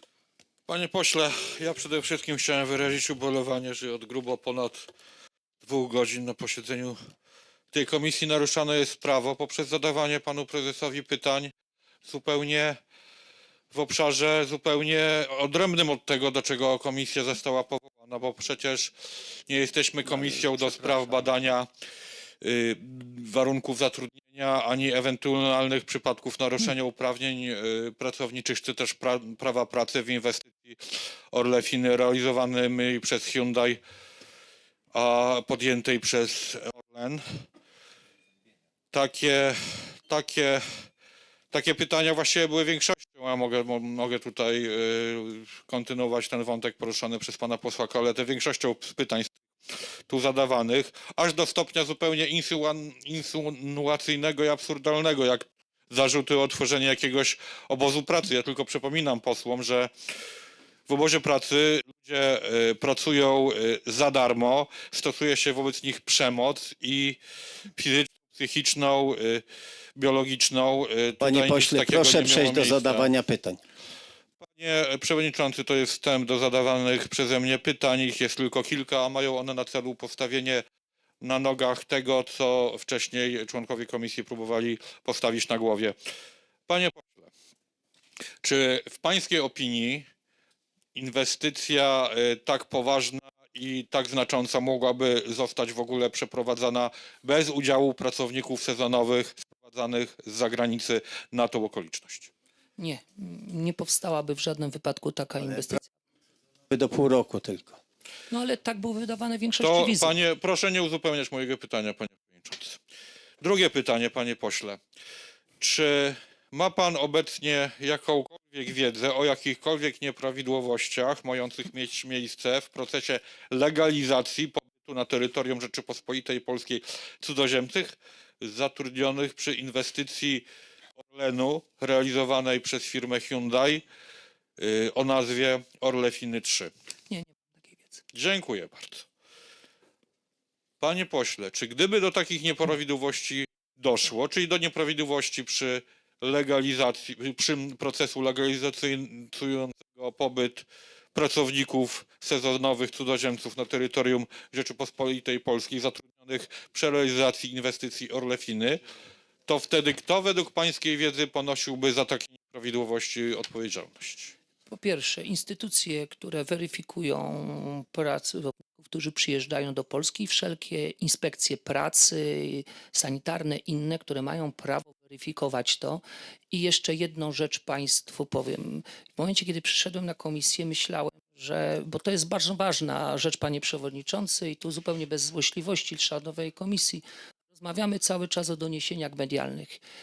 Panie pośle, ja przede wszystkim chciałem wyrazić ubolewanie, że od grubo ponad dwóch godzin na posiedzeniu tej komisji naruszane jest prawo poprzez zadawanie panu prezesowi pytań zupełnie w obszarze zupełnie odrębnym od tego, do czego komisja została powołana, bo przecież nie jesteśmy komisją do spraw badania warunków zatrudnienia, ani ewentualnych przypadków naruszenia uprawnień y, pracowniczych, czy też pra, prawa pracy w inwestycji Orlefiny realizowanej przez Hyundai, a podjętej przez Orlen. Takie, takie, takie pytania właściwie były większością. Ja mogę, mo- mogę tutaj y, kontynuować ten wątek poruszany przez pana posła Koletę. Większością pytań tu zadawanych, aż do stopnia zupełnie insynuacyjnego i absurdalnego, jak zarzuty o tworzenie jakiegoś obozu pracy. Ja tylko przypominam posłom, że w obozie pracy ludzie y, pracują y, za darmo, stosuje się wobec nich przemoc i fizyczną, psychiczną, y, biologiczną. tutaj Panie pośle, proszę przejść do zadawania pytań. Panie przewodniczący, to jest wstęp do zadawanych przeze mnie pytań. Ich jest tylko kilka, a mają one na celu postawienie na nogach tego, co wcześniej członkowie komisji próbowali postawić na głowie. Panie pośle, czy w pańskiej opinii inwestycja y, tak poważna i tak znacząca mogłaby zostać w ogóle przeprowadzana bez udziału pracowników sezonowych sprowadzanych z zagranicy na tą okoliczność? Nie, nie powstałaby w żadnym wypadku taka inwestycja. Do pół roku tylko. No ale tak było wydawane w większości To wizyt. panie, proszę nie uzupełniać mojego pytania, panie przewodniczący. Drugie pytanie, panie pośle. Czy ma pan obecnie jakąkolwiek wiedzę o jakichkolwiek nieprawidłowościach mających mieć miejsce w procesie legalizacji pobytu na terytorium Rzeczypospolitej Polskiej cudzoziemców zatrudnionych przy inwestycji Orlenu realizowanej przez firmę Hyundai y, o nazwie Orlefiny 3? Nie, nie mam takiej wiedzy. Dziękuję bardzo. Panie pośle, czy gdyby do takich nieprawidłowości doszło, czyli do nieprawidłowości przy legalizacji, przy procesu legalizacyjnego pobyt pracowników sezonowych cudzoziemców na terytorium Rzeczypospolitej Polskiej zatrudnionych przy realizacji inwestycji Orlefiny, to wtedy kto według pańskiej wiedzy ponosiłby za takie nieprawidłowości odpowiedzialność? Po pierwsze, instytucje, które weryfikują pracowników, którzy przyjeżdżają do Polski, wszelkie inspekcje pracy, sanitarne, inne, które mają prawo weryfikować to. I jeszcze jedną rzecz Państwu powiem. W momencie, kiedy przyszedłem na komisję, myślałem, że, bo to jest bardzo ważna rzecz, Panie Przewodniczący, i tu zupełnie bez złośliwości Szanowej Komisji, rozmawiamy cały czas o doniesieniach medialnych.